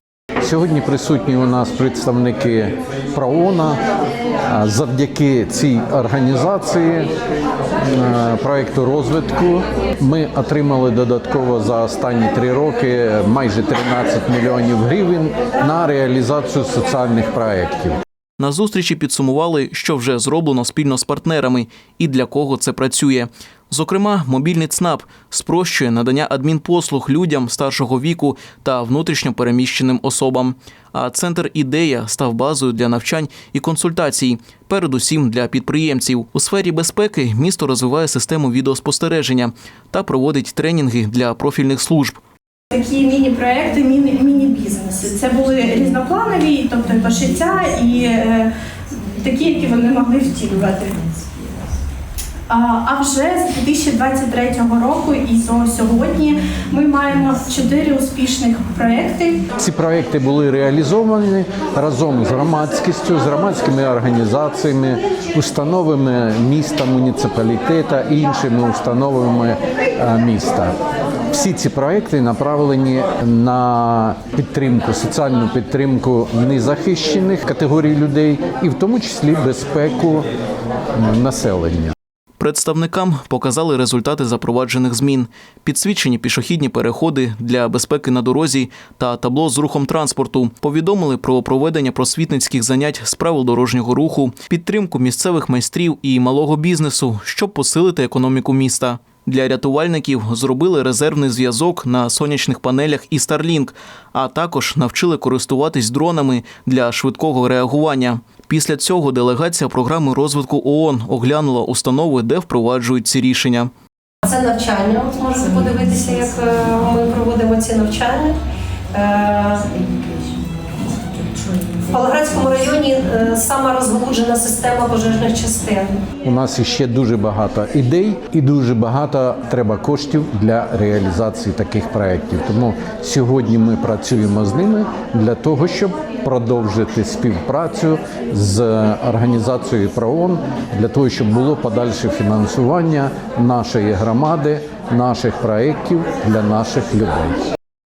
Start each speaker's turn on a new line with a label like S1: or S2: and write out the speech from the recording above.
S1: Сьогодні присутні у нас представники ПРООНа. Завдяки цій організації проекту розвитку ми отримали додатково за останні три роки майже 13 мільйонів гривень на реалізацію соціальних проєктів.
S2: На зустрічі підсумували, що вже зроблено спільно з партнерами і для кого це працює. Зокрема, мобільний ЦНАП спрощує надання адмінпослуг людям старшого віку та внутрішньо переміщеним особам. А центр ідея став базою для навчань і консультацій, передусім для підприємців. У сфері безпеки місто розвиває систему відеоспостереження та проводить тренінги для профільних служб.
S3: Такі міні-проекти, міні-. Це були різнопланові, тобто пошиття, і е, такі, які вони могли втілювати. А, вже з 2023 року і до сьогодні ми маємо чотири успішних проекти.
S1: Ці проекти були реалізовані разом з громадськістю, з громадськими організаціями, установами міста, муніципалітета і іншими установами е, міста. Всі ці проекти направлені на підтримку, соціальну підтримку незахищених категорій людей, і в тому числі безпеку населення.
S2: Представникам показали результати запроваджених змін, підсвічені пішохідні переходи для безпеки на дорозі та табло з рухом транспорту. Повідомили про проведення просвітницьких занять з правил дорожнього руху, підтримку місцевих майстрів і малого бізнесу, щоб посилити економіку міста. Для рятувальників зробили резервний зв'язок на сонячних панелях і Starlink, а також навчили користуватись дронами для швидкого реагування. Після цього делегація програми розвитку ООН оглянула установи, де впроваджують ці рішення.
S4: Це навчання. От можете подивитися, як е, ми проводимо ці навчання. В районі е, сама розгалуджена система пожежних частин.
S1: У нас іще дуже багато ідей і дуже багато треба коштів для реалізації таких проєктів. Тому сьогодні ми працюємо з ними для того, щоб продовжити співпрацю з організацією ПРООН, для того, щоб було подальше фінансування нашої громади, наших проєктів для наших людей.